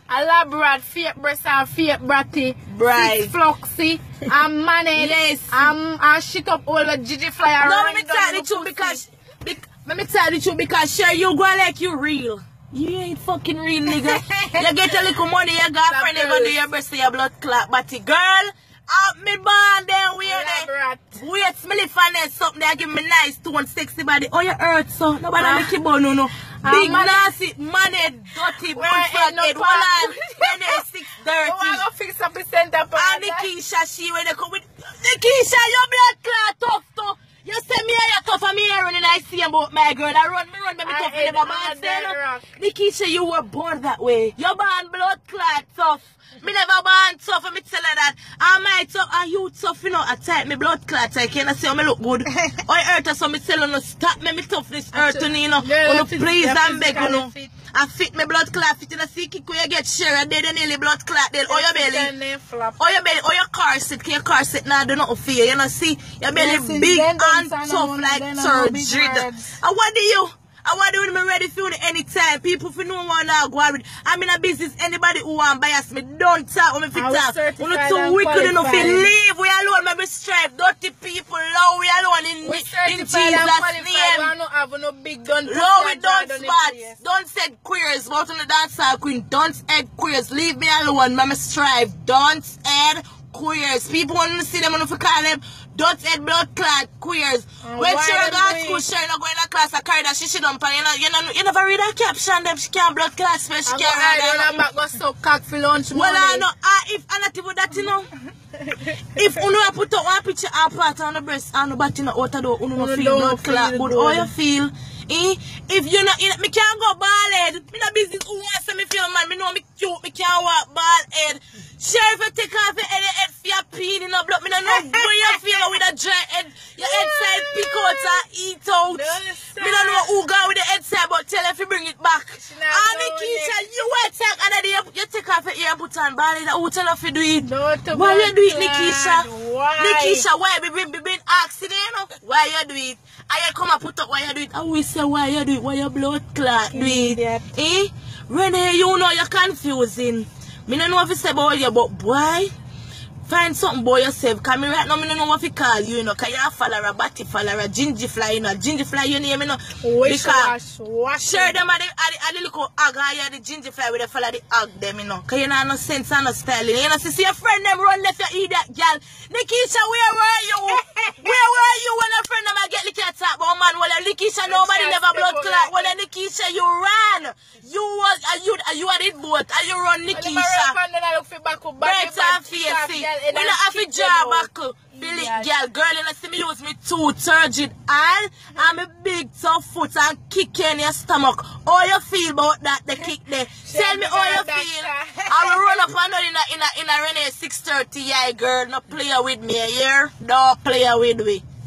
A lab rat, fake breast and fake bratty. Right. Six floxy. And money. Yes. Um, and shit up all the Gigi flyer. No, let me tell the truth because, bec- let me tell the truth because sure you go like you real. You ain't fucking real, nigga. you get a little money, your girlfriend, you gonna do your breast, your blood clot, but the girl, out me band, then we Lab there. Wait, smelly finance something they give me nice tone, sexy body. Oh, you hurt, so nobody Ah. make you bone, no, no. Ah, Big man. nasty, money, dirty, ain't no head. Hold part? on, then six Oh, I'm dirty. gonna fix up the center part. And Nikisha, she when they come with Nikisha, your blood clot tough though. You say me are tough and me here running I see about my girl. I run me run me I tough in born say Nikisha, you were born that way. Your born blood clot tough. Me never born tough and me tell her that. I'm my tough and you tough, you know, I type me blood clot. I can't say me look good. or hurt her so me tell her no stop me, me toughness hurt you know. Oh, no, please and beg you know. I fit me blood clot fit in a see kick where you get share and then nearly blood clot then. Oh your belly. Oh your belly, oh your car seat, can your car seat now do nothing for you. Know, see, your belly Yes, big and tough like then I know big turgid. words. And what do you? I want to me ready for it anytime. People for no one on with. I'm in a business. Anybody who want bias me, don't talk when me fit talk. We're too and wicked enough to leave. We alone, maybe strive. Dirty people, low. We alone in, in Jesus' name. We don't have no big gun. No, we don't spot. Don't say queers. But on the dancer queen, don't add queers. Leave me alone. Mama strive. Don't add queers. People want to see them on the call them. Don't add blood clot queers. And when she them go to do school, she not going to class. I carry that she shit up. And you know, you know, you never read that caption. Them she can't blood clot. Special she can't read when I'm that. back go suck cock for lunch Well, I know. Ah, if I'm not even that, you know. if you know put up one picture and part on the breast and the body not out of the you know You feel blood feel but how you feel? Eh? If you not, me can't go bald head. Me not business who wants to me feel man. Me know me cute. Me can't walk bald head. Sheriff, take off your head, head for your peen in the blood. Me don't know where you feel with a dry head. Your head side pick out and eat out. No, Me don't know who go with the head side, but tell her if you bring it back. And know Nikisha, you will take and then you, you take off your ear and put on head. Who tell her if you do it? No to Why you do it. Nikisha? Why? Nikisha, why we been, been, been asking you know? Why you do it? I you come and put up why you do it. I will say why you do it, why your blood clot do it. Idiot. Eh? Renee, you know you're confusing. Me don't know what to say about you, but boy, find something about yourself. Cause me right now, me don't know what to call you, you know. Cause you're a follower, a batty follower, a ginger fly, you know. Ginger fly, you name, you know. Wish because wash, wash. Sure, them are the, are the, are the little hog, and the ginger fly with the fella the hog them, you know. Cause you know no sense and no styling. You know, see, see your friend them run left you eat that gal. Nikisha, where were you? where were you when a friend them I get licky attack? But man, well, Nikisha, nobody never blood clot. Well. Nikisha, you ran. You was, uh, you, uh, you had it boat, and you run Nikisha. Back up, and face, see. We not have to draw back. Billy, Yes. girl, girl, you know, see me use me two turgid hand and me big tough foot and kick you in your stomach. How you feel about that, the kick there? Tell me how you feel. I will run up and down in a, in a, in a Renee 630, yeah, girl. No play with me, here. Don't play with me.